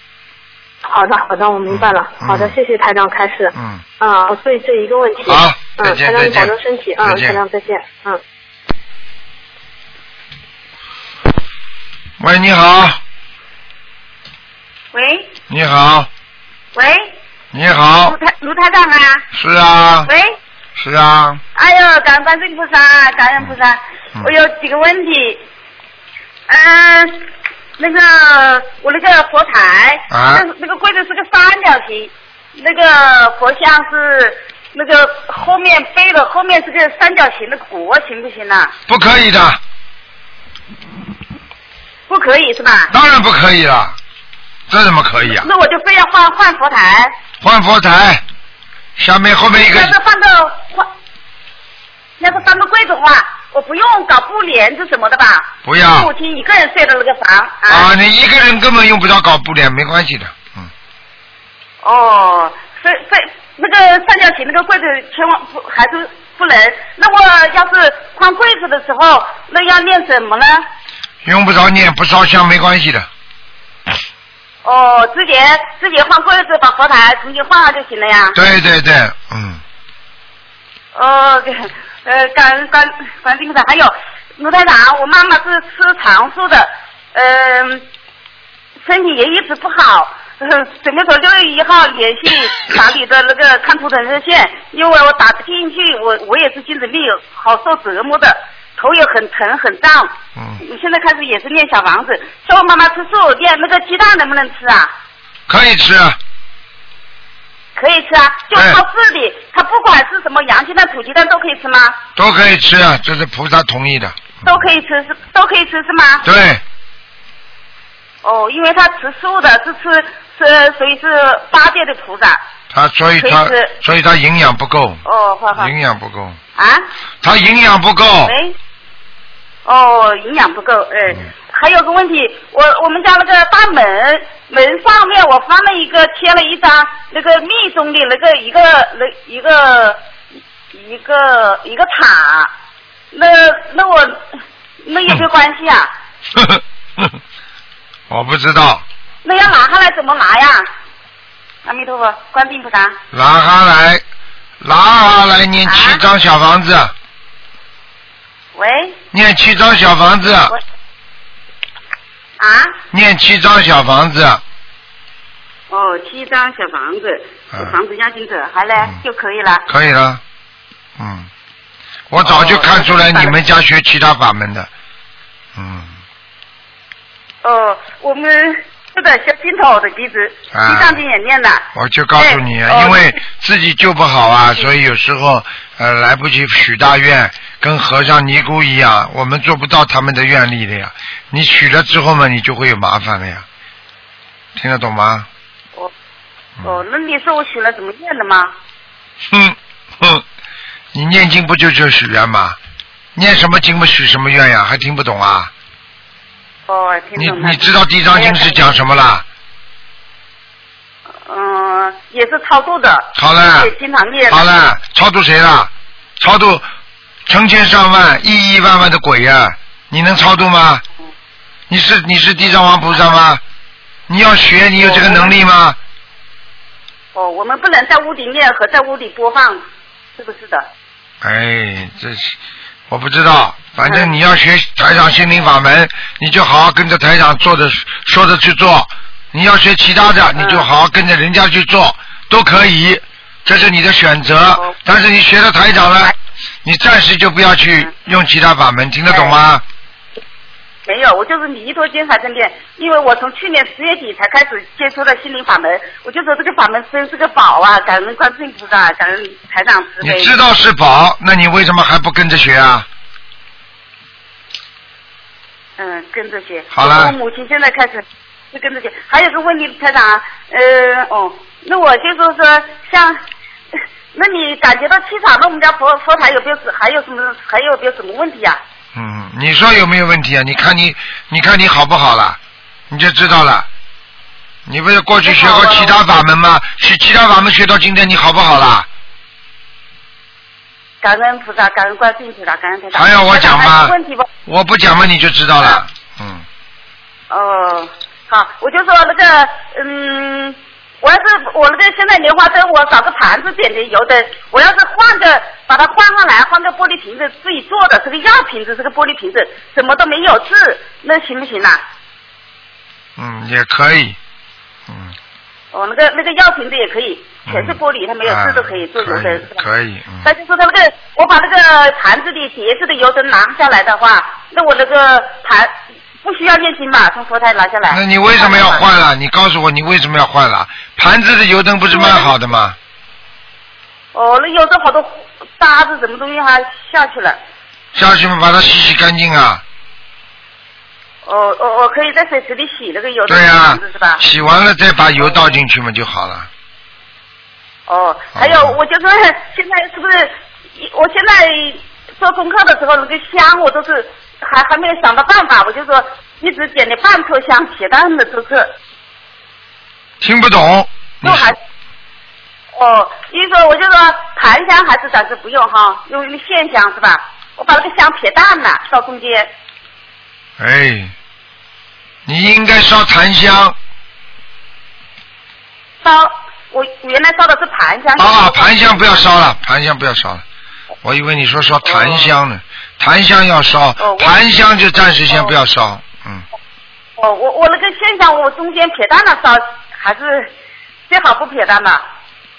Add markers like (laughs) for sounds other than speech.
好的好的，我明白了。嗯好的，谢谢台长开始。嗯。啊，所以这一个问题。好嗯，再见台长你再见保重身体。嗯，台长再见。嗯。喂，你好，喂你好，喂，你好。卢，台卢台长啊，是啊，喂，是啊，哎呦，感恩观世音菩萨，感恩菩萨，嗯。我有几个问题，嗯、那个我那个佛台，啊。那那个柜子是个三角形，那个佛像是那个后面背的后面是个三角形的国，行不行啊？不可以的，不可以是吧？当然不可以了，这怎么可以啊？那我就非要换换佛台，换佛台，下面后面一个要是放到换，要是放到柜子的话，我不用搞布帘子什么的吧？不要母亲一个人睡的那个房啊。啊，你一个人根本用不着搞布帘，没关系的，嗯，哦，所以所以那个三角形那个柜子千万不还是不能。那我要是换柜子的时候，那要念什么呢？用不着念，不烧香没关系的，哦，直接直接换柜子，把佛台重新换了就行了呀。对对对，嗯，哦，对呃，感恩关关心的，还有卢台长，我妈妈是吃长素的，嗯、身体也一直不好，呃准备从六月一号联系打你的那个看图腾热线，因为我打不进去，我我也是精神病，好受折磨的，头也很疼很胀。嗯，你现在开始也是念小房子，叫我妈妈吃素，念那个鸡蛋能不能吃啊？可以吃，可以吃啊，就哎超市里，它不管是什么洋鸡蛋、土鸡蛋都可以吃吗？都可以吃啊，这是菩萨同意的，都可以吃是都可以吃是吗？对，哦，因为他吃素的，是吃是所以是八戒的菩萨。他所以他所以他营养不够，哦，好好。营养不够，啊？他营养不够，喂。哦，营养不够，嗯。还有个问题，我我们家那个大门门上面我放了一个贴了一张那个密宗的那个一个那一个一个一个塔，那那我那有没有关系啊？(laughs) 我不知道，那要拿下来怎么拿呀？阿弥陀佛，观世音菩萨。拿下来，拿下来念七张小房子，喂，念七张小房子，啊，念七张小房子，哦，七张小房子，嗯。房子押金者，好嘞嗯。就可以了。可以了。嗯，我早就看出来哦你们家学其他法门的。嗯，哦，我们是的，小金头的弟子，啊。地藏经也念了。我就告诉你啊，因为自己救不好啊，所以有时候呃来不及许大愿，跟和尚尼姑一样，我们做不到他们的愿力的呀。你许了之后嘛，你就会有麻烦了呀。听得懂吗？哦，哦，那你说我许了怎么念的吗？哼哼，你念经不就就许愿吗？念什么经不许什么愿呀？还听不懂啊？哦，听你懂了。你知道地藏经是讲什么啦？嗯，也是超度的。好了也经常念。好。了，超度谁了？超度成千上万、亿亿万万的鬼呀、你能超度吗？你是你是地藏王菩萨吗？你要学，你有这个能力吗？哦，我们不能在屋里念和在屋里播放，是不是的？哎，这是我不知道，反正嗯你要学台长心灵法门，你就好好跟着台长做的说的去做。你要学其他的，你就好好跟着人家去做，都可以，这是你的选择哦。但是你学了台长了，你暂时就不要去嗯用其他法门，听得懂吗？没有，我就是弥陀经还在念，因为我从去年十月底才开始接触了心灵法门，我就说这个法门真是个宝啊！感恩观世音菩萨，感恩台长慈悲。你知道是宝，那你为什么还不跟着学啊？嗯，跟着学。好了我母亲现在开始就跟着学。还有个问题，台长，呃，哦，那我就说说像，那你感觉到气场，那我们家佛佛台有没有还有什么还有没有什么问题啊？嗯，你说有没有问题啊？你看你，你看你好不好了，你就知道了。你不是过去学过其他法门吗？学其他法门学到今天，你好不好啦？感恩菩萨，感恩观世音菩萨，感恩菩萨。还要我讲吗问题不？我不讲嘛，你就知道了。嗯，哦，好，我就说那个，嗯，我要是我那个现在莲花灯，我找个盘子点的油灯，我要是换个把它换上来，换个玻璃瓶子自己做的，这个药瓶子，这个玻璃瓶子，什么都没有字，那行不行啊？嗯，也可以。嗯，哦，那个那个药瓶子也可以，全是玻璃，它没有字都可以做油灯，可以是吧？可以，嗯他就说他那个，我把那个盘子里碟子的油灯拿下来的话，那我那个盘不需要念经吧？从佛台拿下来。那你为什么要换了？你告诉我，你为什么要换了？盘子的油灯不是蛮好的吗？哦，那有的好多渣子什么东西还下去了。下去嘛，把它洗洗干净啊。哦哦哦，可以在水池里洗那个油灯对呀？洗完了再把油倒进去嘛就好了。哦，还有我就说 (laughs) 现在是不是？我现在做功课的时候，那个香我都是还还没有想到办法，我就说一直点的半头香，铁蛋的都是，听不懂？你就还哦，意思说我就说檀香还是暂时不用哈，用那个线香是吧？我把那个香撇淡了，烧中间。哎，你应该烧檀香烧，我原来烧的是檀香。啊，檀香不要烧了，檀香不要烧了。我以为你说烧檀香呢，檀香要烧檀香就暂时先不要烧。嗯，哦，我我那个线香我中间撇淡了烧，还是最好不撇淡吧。